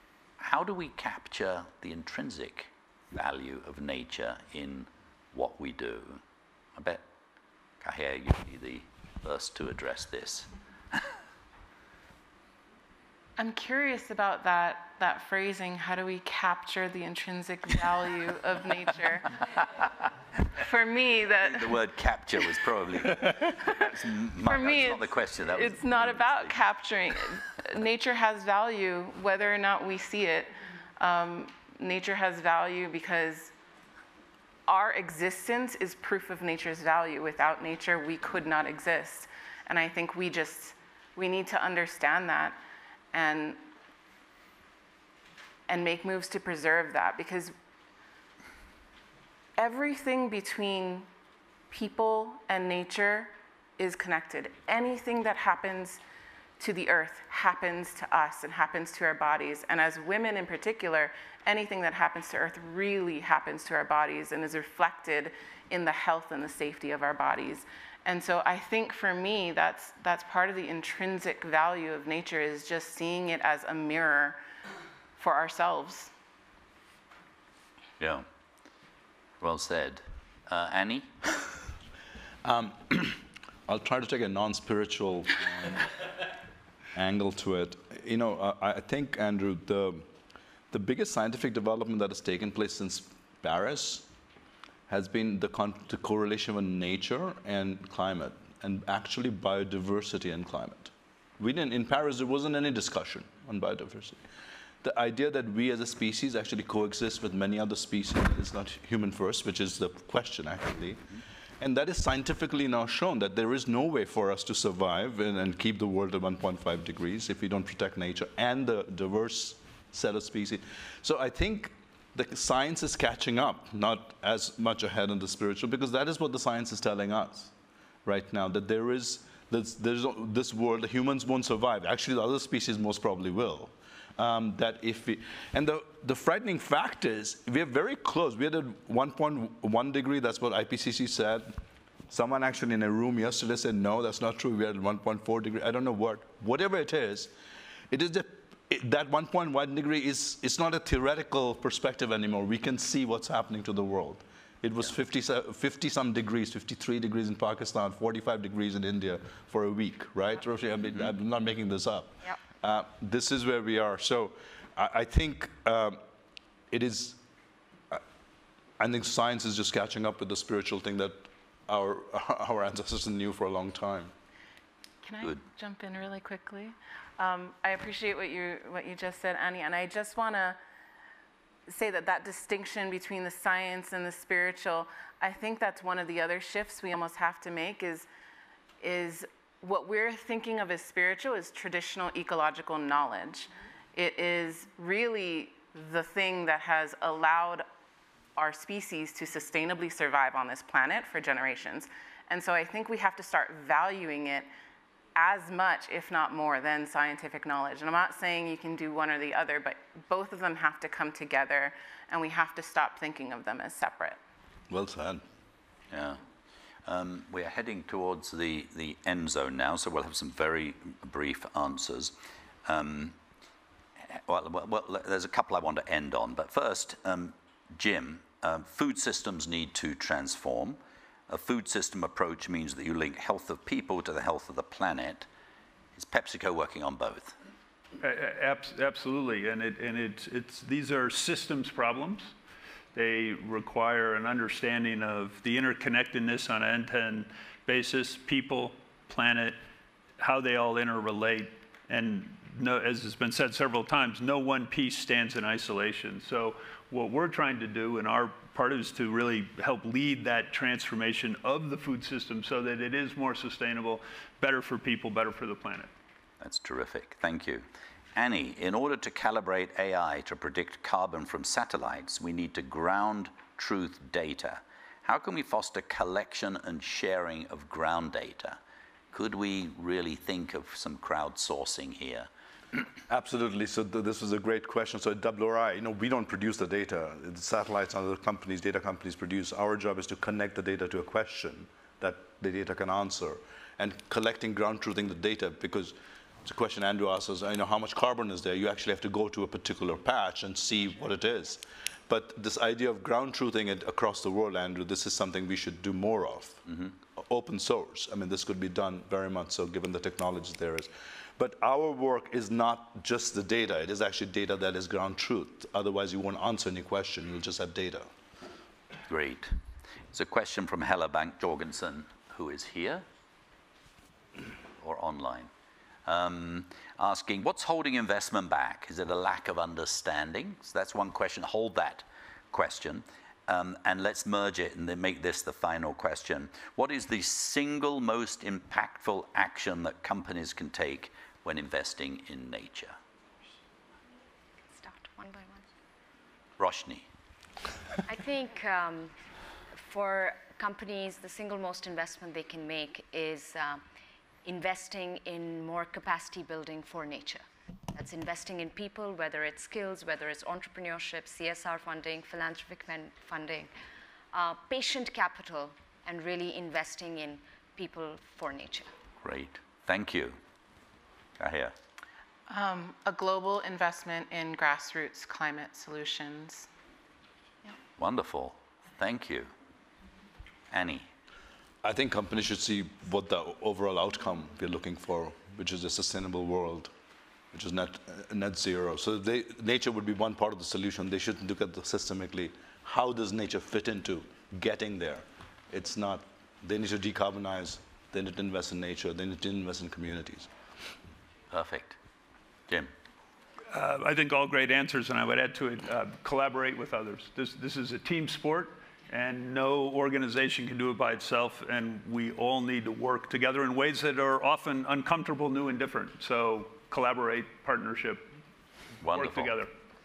how do we capture the intrinsic value of nature in what we do? I bet, Kahir, you'd be the first to address this. I'm curious about that, that phrasing. How do we capture the intrinsic value of nature? For me, that The word capture was probably for me, that's not the it's- question. That was it's not about mistake. capturing. nature has value, whether or not we see it. Um, nature has value because our existence is proof of nature's value. Without nature, we could not exist. And I think we just we need to understand that and and make moves to preserve that because everything between people and nature is connected. Anything that happens to the earth happens to us and happens to our bodies. And as women in particular, anything that happens to earth really happens to our bodies and is reflected in the health and the safety of our bodies. And so I think for me, that's, that's part of the intrinsic value of nature is just seeing it as a mirror for ourselves. Yeah. Well said. Uh, Ani? I'll try to take a non-spiritual um, angle to it. You know, I, I think Andrew, the the biggest scientific development that has taken place since Paris has been the, the correlation with nature and climate, and actually biodiversity and climate. We didn't in Paris. There wasn't any discussion on biodiversity. the idea that we as a species actually coexist with many other species is not human first, which is the question actually. And that is scientifically now shown that there is no way for us to survive and, and keep the world at 1.5 degrees if we don't protect nature and the diverse set of species. So I think the science is catching up, not as much ahead in the spiritual, because that is what the science is telling us right now, that there is this, this world, the humans won't survive. Actually, the other species most probably will. Um, that if we, and the, the frightening fact is, we're very close. We're at 1.1 degree, that's what IPCC said. Someone actually in a room yesterday said, no, that's not true. We're at 1.4 degree. I don't know what. Whatever it is, it is the it, that 1.1 degree is it's not a theoretical perspective anymore. We can see what's happening to the world. It was 50, 50 some degrees, 53 degrees in Pakistan, 45 degrees in India for a week, right? Roshni, I mean, I'm not making this up. Yep. Uh, this is where we are. So I, I think um, it is, uh, I think science is just catching up with the spiritual thing that our, our ancestors knew for a long time. Can I Good. jump in really quickly? Um, I appreciate what you what you just said, Ani, and I just want to say that that distinction between the science and the spiritual, I think that's one of the other shifts we almost have to make is is what we're thinking of as spiritual is traditional ecological knowledge. It is really the thing that has allowed our species to sustainably survive on this planet for generations. And so I think we have to start valuing it as much, if not more, than scientific knowledge. And I'm not saying you can do one or the other, but both of them have to come together, and we have to stop thinking of them as separate. Well said. Yeah. Um, we are heading towards the, the end zone now, so we'll have some very brief answers. Um, well, well, well, there's a couple I want to end on, but first, um, Jim, uh, food systems need to transform. A food system approach means that you link health of people to the health of the planet. Is PepsiCo working on both? Absolutely, and it, and it's, it's, these are systems problems. They require an understanding of the interconnectedness on an end-to-end basis, people, planet, how they all interrelate, and no, as has been said several times, no one piece stands in isolation. So what we're trying to do, in our part is to really help lead that transformation of the food system so that it is more sustainable, better for people, better for the planet. That's terrific. Thank you. Ani, in order to calibrate AI to predict carbon from satellites, we need to ground truth data. How can we foster collection and sharing of ground data? Could we really think of some crowdsourcing here? Absolutely. So th- this was a great question. So at WRI, you know, we don't produce the data. The satellites and other companies, data companies produce. Our job is to connect the data to a question that the data can answer, and collecting ground truthing the data because it's a question Andrew asks us. You know, how much carbon is there? You actually have to go to a particular patch and see what it is. But this idea of ground truthing it across the world, Andrew, this is something we should do more of. Mm-hmm. Open source. I mean, this could be done very much so given the technology there is. But our work is not just the data, it is actually data that is ground truth. Otherwise, you won't answer any question, you'll just have data. Great. It's a question from Helle Bank Jorgensen, who is here or online, um, asking, what's holding investment back? Is it a lack of understanding? So that's one question. Hold that question. Um, and let's merge it and then make this the final question. What is the single most impactful action that companies can take when investing in nature? Start one by one. Roshni. I think um, for companies, the single most investment they can make is uh, investing in more capacity building for nature. That's investing in people, whether it's skills, whether it's entrepreneurship, CSR funding, philanthropic funding, uh, patient capital, and really investing in people for nature. Great. Thank you. Ahir. Um, a global investment in grassroots climate solutions. Wonderful. Thank you. Ani. I think companies should see what the overall outcome we're looking for, which is a sustainable world, which is net, uh, net zero. So they, nature would be one part of the solution. They should look at the systemically. How does nature fit into getting there? It's not, they need to decarbonize, they need to invest in nature, they need to invest in communities. Perfect. Jim. Uh, I think all great answers, and I would add to it, uh, collaborate with others. This, this is a team sport, and no organization can do it by itself, and we all need to work together in ways that are often uncomfortable, new, and different. So collaborate, partnership, Wonderful. work together.